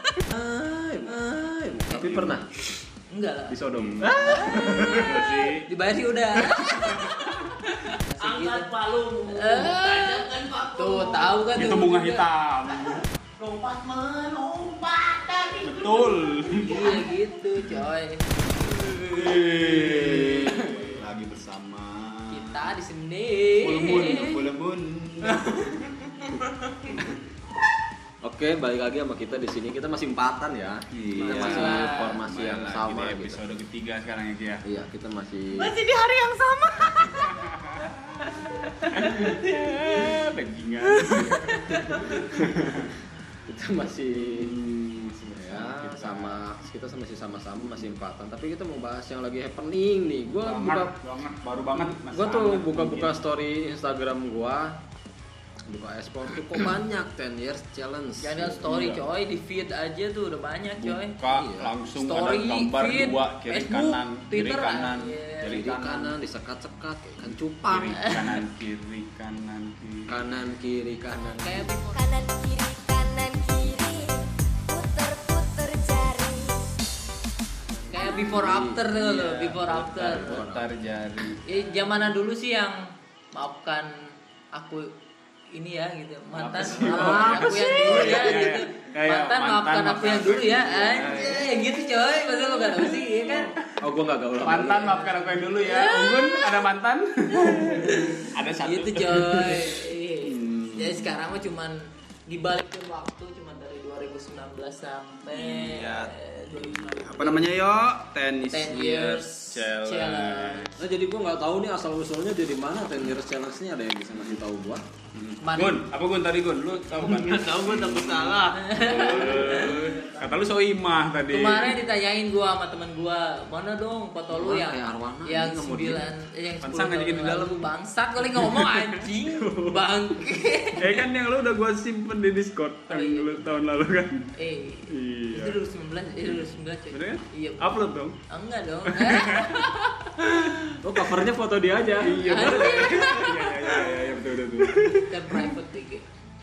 Tapi pernah Enggak lah. disodom. Dibayar sih udah. Masih gitu. palu. Eh, Tuh, tahu kan Itu bunga hitam. Lompat melompat dari Betul. Iya gitu, coy. Lagi bersama Kita di sini. Full moon, full moon. Oke, balik lagi sama kita di sini. Kita masih empatan ya. Kita Iya. masih formasi yang sama di gitu. episode ketiga sekarang ya ya. Iya, kita masih Masih di hari yang sama. Bajingan. kita masih Hmm, ya sama kita masih sama-sama masih empatan. Tapi kita mau bahas yang lagi happening nih. Gua buka banget, banget, baru banget. Gua tuh buka-buka story Instagram gua. Buka explore tuh kok banyak 10 years challenge. Jangan story coy, di feed aja tuh udah banyak coy. Buka Iya. langsung Story, ada gambar feed, dua kiri Facebook, kanan, kiri Twitter, kanan, iya. kiri kiri kanan, kanan disekat-sekat ikan cupang. kiri kanan, kiri kanan, kiri. Kanan kiri kanan. Kayak before, kanan kiri kanan kiri puter puter jari kayak before after tuh Iya, lo, before after. Putar jari. Ya zamanan dulu sih yang maafkan aku ini ya gitu mantan Apa sih? maafkan aku yang dulu ya Iya, gitu kayak mantan mantan maafkan aku yang dulu ya. Iya, anjir gitu coy masa lo gak tau sih ya kan Oh, gua enggak gaul. Mantan maafkan aku yang dulu ya. Unggun ada mantan? ada satu. gitu coy Hmm. jadi sekarang mah cuman dibalikin waktu cuman dari 2019 sampai Iya. eh, 2019 Apa namanya yo? Tennis 10 years challenge. challenge. Nah, jadi gua nggak tahu nih asal usulnya dari mana 10 years challenge ini ada yang bisa ngasih tahu gua. Mana- Gun, apa Gun tadi Gun? Lu tahu kan? Tahu gue takut salah. Kata lu soimah tadi. Kemarin ditanyain gua sama temen gua, mana dong foto lu yang kayak arwana, yang sembilan, eh, yang Pansang sepuluh ngajakin tahun di dalam. Bangsat kali ngomong anjing, bangke. Eh kan yang lu udah gua simpen di Discord Oh, yang iya. dulu tahun lalu kan. Eh, Iya. itu 2019, eh 2019 coy. Bener kan? Iya. Upload dong. Enggak dong. Oh, covernya foto dia aja. Iya. Iya, iya, iya, iya, iya, betul, betul. Kan private kayak gitu.